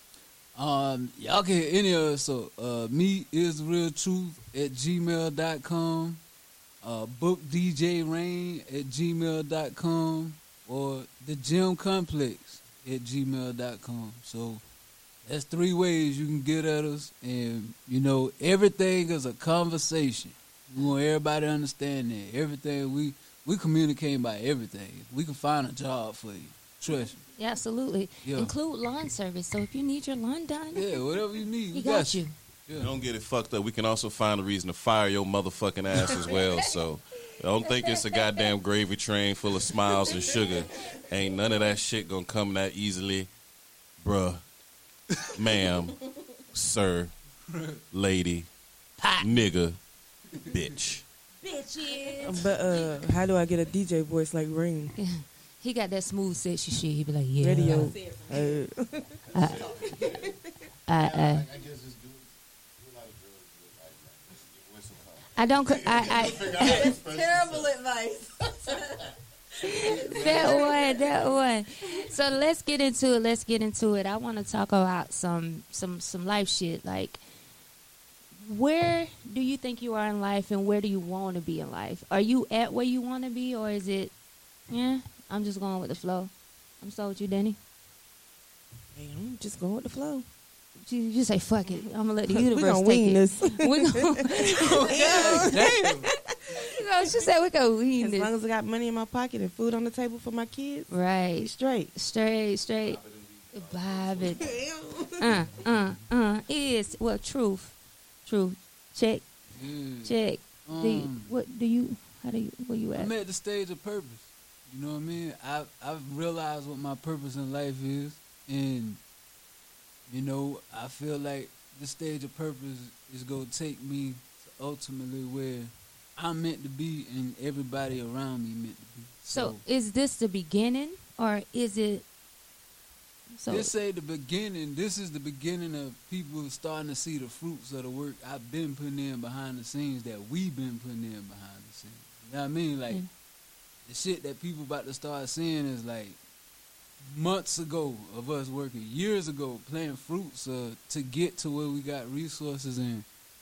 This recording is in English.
Um, y'all can hit any of us. So, uh, me is real truth at gmail.com, uh, book DJ Rain at gmail.com, or the gym complex at gmail.com. So, that's three ways you can get at us. And, you know, everything is a conversation. We want everybody to understand that. Everything, we, we communicate about everything. We can find a job for you. Trust me. Yeah, absolutely. Yeah. Include lawn service. So if you need your lawn done, Yeah, whatever you need, we we got you. Yeah. Don't get it fucked up. We can also find a reason to fire your motherfucking ass as well. So don't think it's a goddamn gravy train full of smiles and sugar. Ain't none of that shit gonna come that easily, bruh, ma'am, sir, lady, nigga, bitch. Bitches. But uh, how do I get a DJ voice like Rain? He got that smooth, sexy shit. He be like, yeah. Radio. Uh, I, I, I don't. I, I, Terrible advice. that one, that one. So let's get into it. Let's get into it. I want to talk about some, some, some life shit. Like, where do you think you are in life, and where do you want to be in life? Are you at where you want to be, or is it? Yeah, I'm just going with the flow. I'm so with you, Danny. hey, I'm just going with the flow. You, you say fuck it. I'm gonna let the we universe gonna take wing it. this. We gonna, Damn. know, she said we gonna wing As this. long as I got money in my pocket and food on the table for my kids, we Right, straight. straight, straight. Vibe it. Uh, uh, uh. Is well, truth, truth. Check, Yeah. check. Do you, Um, what do you? How do you? Where you at? I'm at the stage of purpose. You know what I mean? I I've realized what my purpose in life is, and you know I feel like this stage of purpose is gonna take me to ultimately where I'm meant to be, and everybody around me meant to be. So, is this the beginning, or is it? So this ain't the beginning. This is the beginning of people starting to see the fruits of the work I've been putting in behind the scenes that we've been putting in behind the scenes. You know what I mean? Like Yeah. the shit that people about to start seeing is like months ago of us working, years ago planting fruits uh, to get to where we got resources and